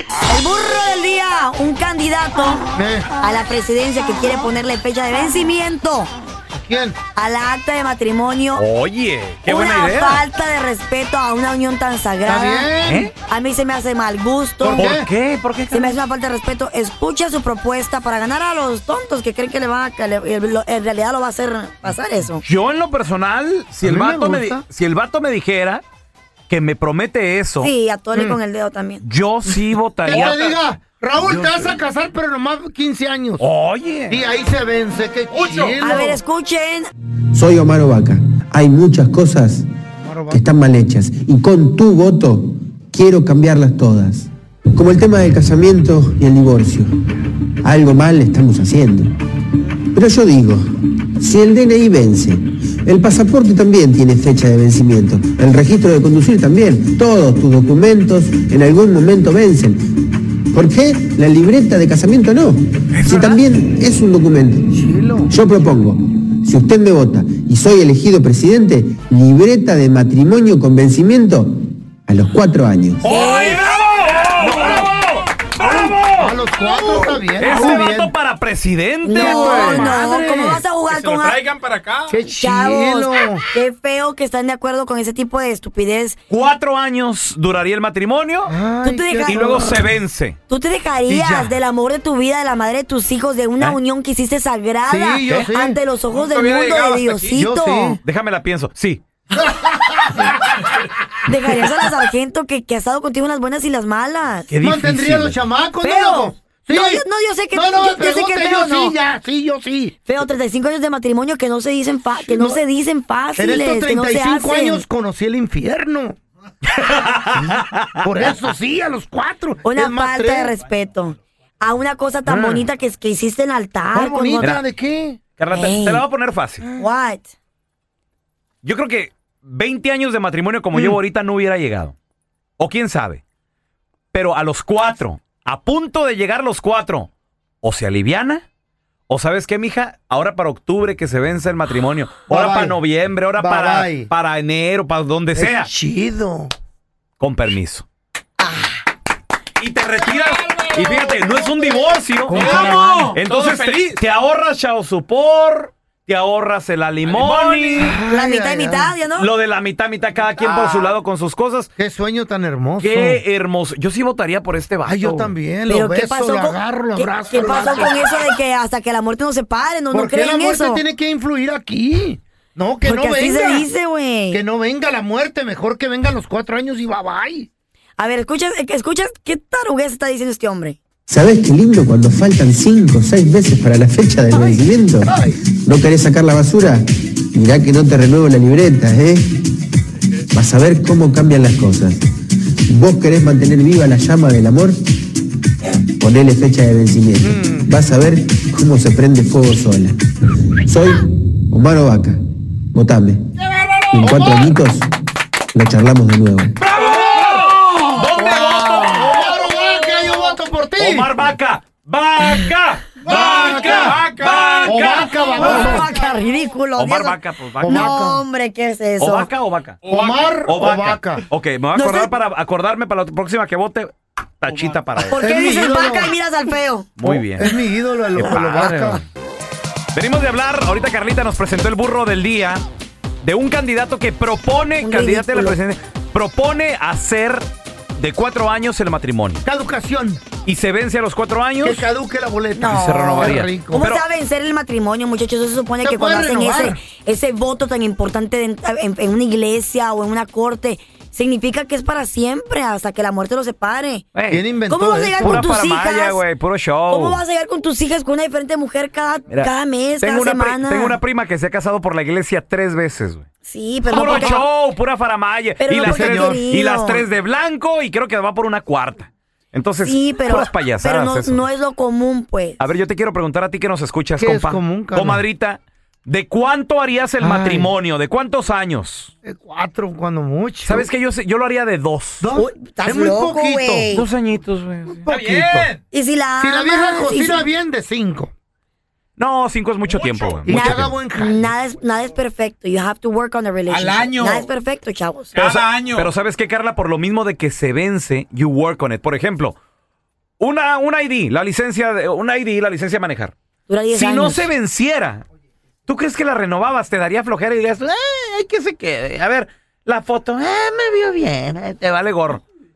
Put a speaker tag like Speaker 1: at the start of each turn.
Speaker 1: El burro del día, un candidato
Speaker 2: Eh.
Speaker 1: a la presidencia que quiere ponerle fecha de vencimiento
Speaker 2: ¿Quién?
Speaker 1: a la acta de matrimonio.
Speaker 3: Oye, Oh, qué
Speaker 1: una
Speaker 3: buena idea.
Speaker 1: falta de respeto a una unión tan
Speaker 2: ¿Está
Speaker 1: sagrada.
Speaker 2: bien?
Speaker 3: ¿Eh?
Speaker 1: A mí se me hace mal gusto.
Speaker 2: ¿Por
Speaker 3: ¿Por qué? ¿Por qué?
Speaker 1: Se me hace una falta de respeto. Escucha su propuesta para ganar a los tontos que creen que le van a. que le- eh, lo- en realidad lo va a hacer pasar eso.
Speaker 3: Yo en lo personal, si
Speaker 2: A
Speaker 3: el
Speaker 2: mí me
Speaker 3: vato me, di-
Speaker 2: gusta.
Speaker 3: si el vato me dijera que me promete eso,
Speaker 1: Sí,
Speaker 3: Mm.
Speaker 1: atole con el dedo también.
Speaker 3: yo sí
Speaker 2: Que
Speaker 3: votaría.
Speaker 2: te diga, Raúl, te vas a casar, pero nomás 15 años. Y
Speaker 3: Oye,
Speaker 2: ahí se vence, qué chido.
Speaker 1: A ver, escuchen.
Speaker 4: Soy Omar Ovaca. Hay muchas cosas que están mal hechas y con tu voto quiero cambiarlas todas. Como el tema del casamiento y el divorcio. Algo mal estamos haciendo. Pero yo digo, si el DNI vence, el pasaporte también tiene fecha de vencimiento, el registro de conducir también, todos tus documentos en algún momento vencen. ¿Por qué la libreta de casamiento no? Si también es un documento. Yo propongo, si usted me vota y soy elegido presidente, libreta de matrimonio con vencimiento a los cuatro años.
Speaker 3: ¡Oye, bravo! ¡Bravo!
Speaker 2: A
Speaker 3: ¡Bravo!
Speaker 2: los cuatro está bien.
Speaker 3: Ese
Speaker 2: muy bien.
Speaker 3: vato para presidente.
Speaker 1: No,
Speaker 3: güey.
Speaker 1: no, ¿cómo vas a jugar con a-
Speaker 5: para acá.
Speaker 2: Qué
Speaker 1: Chavos,
Speaker 2: chido.
Speaker 1: qué feo que están de acuerdo con ese tipo de estupidez.
Speaker 3: Cuatro años duraría el matrimonio
Speaker 1: te
Speaker 2: Ay, qué
Speaker 1: dejas-
Speaker 3: y luego se vence.
Speaker 1: ¿Tú te dejarías del amor de tu vida, de la madre de tus hijos, de una
Speaker 3: ¿Eh?
Speaker 1: unión que hiciste sagrada
Speaker 2: Sí, yo sí.
Speaker 1: ante los ojos del
Speaker 5: hubiera
Speaker 1: mundo
Speaker 5: llegado
Speaker 1: de
Speaker 5: hasta aquí.
Speaker 1: Diosito?
Speaker 2: Yo
Speaker 3: Déjame la pienso. Sí.
Speaker 1: ¿Dejarías a la sargento que, que ha estado contigo en las buenas y las malas?
Speaker 3: Qué difícil.
Speaker 2: Mantendría a los chamacos,
Speaker 1: Feo.
Speaker 2: ¿no, loco?
Speaker 1: No, yo- no, yo sé que-
Speaker 2: No, no,
Speaker 1: yo- yo sé que
Speaker 2: pregunte,
Speaker 1: feo
Speaker 2: yo
Speaker 1: no.
Speaker 2: sí, ya, sí, yo sí.
Speaker 1: Feo, 35 años de matrimonio que no se dicen, fa- que no,
Speaker 2: No.
Speaker 1: se dicen
Speaker 2: En
Speaker 1: fáciles,
Speaker 2: estos
Speaker 1: que no se
Speaker 2: 35
Speaker 1: hacen.
Speaker 2: años conocí el infierno. Por eso sí, a los cuatro.
Speaker 1: Una
Speaker 2: Es más,
Speaker 1: falta de
Speaker 2: tres.
Speaker 1: respeto a una cosa tan
Speaker 3: Ah.
Speaker 1: bonita que, que hiciste en altar.
Speaker 2: ¿Cuál
Speaker 1: Ah, con
Speaker 2: bonita?
Speaker 1: otra-
Speaker 2: ¿De qué?
Speaker 3: Carla, te,
Speaker 1: Ey.
Speaker 3: te la voy a poner fácil.
Speaker 1: What?
Speaker 3: Yo creo que 20 años de matrimonio
Speaker 2: Mm.
Speaker 3: como llevo ahorita no hubiera llegado. O quién sabe. Pero a los cuatro, a punto de llegar los cuatro, o se aliviana, o sabes qué, mija, ahora para octubre que se vence el matrimonio, ahora
Speaker 2: Bye,
Speaker 3: para
Speaker 2: bye.
Speaker 3: noviembre, ahora
Speaker 2: Bye,
Speaker 3: para,
Speaker 2: bye. Eh.
Speaker 3: para enero, para donde sea.
Speaker 2: Es chido.
Speaker 3: Con permiso. Y te retiras. Y fíjate, no es un divorcio.
Speaker 5: ¡Vamos!
Speaker 3: Entonces
Speaker 5: Todo
Speaker 3: te,
Speaker 5: feliz.
Speaker 3: te ahorras chao supor, te ahorras el alimony,
Speaker 1: La
Speaker 2: Ay,
Speaker 1: mitad y
Speaker 2: ay,
Speaker 1: mitad,
Speaker 2: ay.
Speaker 1: ¿ya no?
Speaker 3: lo de la mitad, mitad, cada quien por su lado con sus cosas.
Speaker 2: Qué sueño tan hermoso.
Speaker 3: Qué hermoso. Yo sí votaría por este vato.
Speaker 2: Ay, yo también. Lo beso, lo agarro, lo
Speaker 1: qué-
Speaker 2: abrazo.
Speaker 1: qué
Speaker 2: lo
Speaker 1: pasó
Speaker 2: abrazo.
Speaker 1: con eso de que hasta que la muerte nos separe? No, no
Speaker 2: ¿Por qué
Speaker 1: creen
Speaker 2: la muerte
Speaker 1: eso.
Speaker 2: tiene que influir aquí? No, que
Speaker 1: Porque
Speaker 2: no
Speaker 1: así
Speaker 2: venga.
Speaker 1: se dice, güey.
Speaker 2: Que no venga la muerte, mejor que venga a los cuatro años y bye bye.
Speaker 1: A ver, escucha, escucha, ¿qué taruguez está diciendo este hombre?
Speaker 4: ¿Sabés qué lindo cuando faltan cinco o seis meses para la fecha del vencimiento? ¿No querés sacar la basura? Mirá que no te renuevo la libreta, ¿eh? Vas a ver cómo cambian las cosas. ¿Vos querés mantener viva la llama del amor? Ponele fecha de vencimiento. Vas a ver cómo se prende fuego sola. Soy Omar Ovaca. Votame. Y en cuatro añitos lo charlamos de nuevo.
Speaker 3: ¿Dónde voto?
Speaker 2: Omar Ovaca, yo voto por ti.
Speaker 3: Ah. Omar Vaca. Vaca. Vaca. Vaca.
Speaker 2: O vaca,
Speaker 1: Omar
Speaker 2: baboso.
Speaker 1: Vaca, ridículo.
Speaker 3: Omar
Speaker 1: Dios.
Speaker 3: Vaca, pues vaca.
Speaker 1: No, hombre, ¿qué es eso?
Speaker 3: ¿O vaca o vaca?
Speaker 2: Omar
Speaker 3: O vaca.
Speaker 2: Ovaca.
Speaker 3: Ok, me voy a
Speaker 1: No
Speaker 3: acordar
Speaker 1: sé-
Speaker 3: para acordarme para la próxima que vote. Tachita para él.
Speaker 1: ¿Por qué
Speaker 2: Es mi
Speaker 1: dices
Speaker 2: ídolo.
Speaker 1: vaca y miras al feo?
Speaker 3: Muy bien.
Speaker 2: Es mi ídolo, el
Speaker 3: Qué
Speaker 2: Omar
Speaker 3: padre,
Speaker 2: Ovaca.
Speaker 3: güey. Venimos de hablar, ahorita Carlita nos presentó el burro del día de un candidato que propone,
Speaker 1: Un
Speaker 3: candidato a la
Speaker 1: ridículo.
Speaker 3: presidencia, propone hacer de cuatro años el matrimonio.
Speaker 2: Caducación.
Speaker 3: Y se vence a los cuatro años.
Speaker 2: Que caduque la boleta.
Speaker 1: No. Y se
Speaker 2: Qué
Speaker 3: renovaría.
Speaker 2: rico.
Speaker 1: ¿Cómo
Speaker 3: Pero-
Speaker 1: se va a vencer el matrimonio, muchachos? Eso se supone
Speaker 2: Se
Speaker 1: que cuando
Speaker 2: puede
Speaker 1: hacen ese,
Speaker 2: renovar.
Speaker 1: ese voto tan importante de- en, en una iglesia o en una corte, significa que es para siempre, hasta que la muerte los separe.
Speaker 3: Ey,
Speaker 2: ¿Quién inventó
Speaker 1: ¿Cómo vas a llegar
Speaker 2: esto?
Speaker 1: con
Speaker 3: pura
Speaker 1: tus
Speaker 3: paramaya,
Speaker 1: hijas?
Speaker 3: güey, puro show.
Speaker 1: ¿Cómo vas a llegar con tus hijas con una diferente mujer cada,
Speaker 3: Mira,
Speaker 1: cada mes,
Speaker 3: tengo
Speaker 1: cada
Speaker 3: una pri-
Speaker 1: semana?
Speaker 3: tengo una prima que se ha casado por la iglesia tres veces, güey.
Speaker 1: Sí, pero no
Speaker 3: puro
Speaker 1: porque-
Speaker 3: show, pura faramaya.
Speaker 1: Pero
Speaker 3: y,
Speaker 1: no
Speaker 3: las
Speaker 1: porque
Speaker 3: tres,
Speaker 1: señor.
Speaker 3: y las tres de blanco y creo que va por una cuarta. Entonces,
Speaker 1: Sí, pero,
Speaker 3: puras payasadas
Speaker 1: pero no,
Speaker 3: eso.
Speaker 1: no es lo común, pues.
Speaker 3: A ver, yo te quiero preguntar a ti que nos escuchas,
Speaker 2: ¿Qué es
Speaker 3: compa.
Speaker 2: común, Carla?
Speaker 3: comadrita, ¿de cuánto harías el
Speaker 2: Ay.
Speaker 3: matrimonio? ¿De cuántos años?
Speaker 2: Eh, Cuatro, cuando mucho.
Speaker 3: ¿Sabes qué? Yo, sé- yo lo haría de dos.
Speaker 2: Dos.
Speaker 1: Uy, estás
Speaker 2: es muy
Speaker 1: loco,
Speaker 2: poquito.
Speaker 1: güey.
Speaker 3: Dos añitos, güey.
Speaker 2: Poquito.
Speaker 1: Y si la
Speaker 2: Si la vieja
Speaker 1: amas, y si-
Speaker 2: cocina bien, de cinco.
Speaker 3: No, cinco es mucho tiempo. güey.
Speaker 2: Y
Speaker 3: Mucho
Speaker 2: que haga
Speaker 3: tiempo.
Speaker 2: buen jale.
Speaker 1: Nada es, nada es perfecto. You have to work on the relationship.
Speaker 5: año.
Speaker 1: Nada es perfecto, chavos.
Speaker 5: Cada
Speaker 3: Pero sa-
Speaker 5: año.
Speaker 3: Pero ¿sabes qué, Carla? Por lo mismo de que se vence, you work on it. Por ejemplo, una, una ID, la licencia, de, una ID, la licencia de manejar.
Speaker 1: Dura 10
Speaker 3: Si
Speaker 1: años.
Speaker 3: no se venciera, ¿tú crees que la renovabas? Te daría flojera y dirías, "Eh, hay que se quede. A ver, la foto, eh, me vio bien, eh, te vale gorro.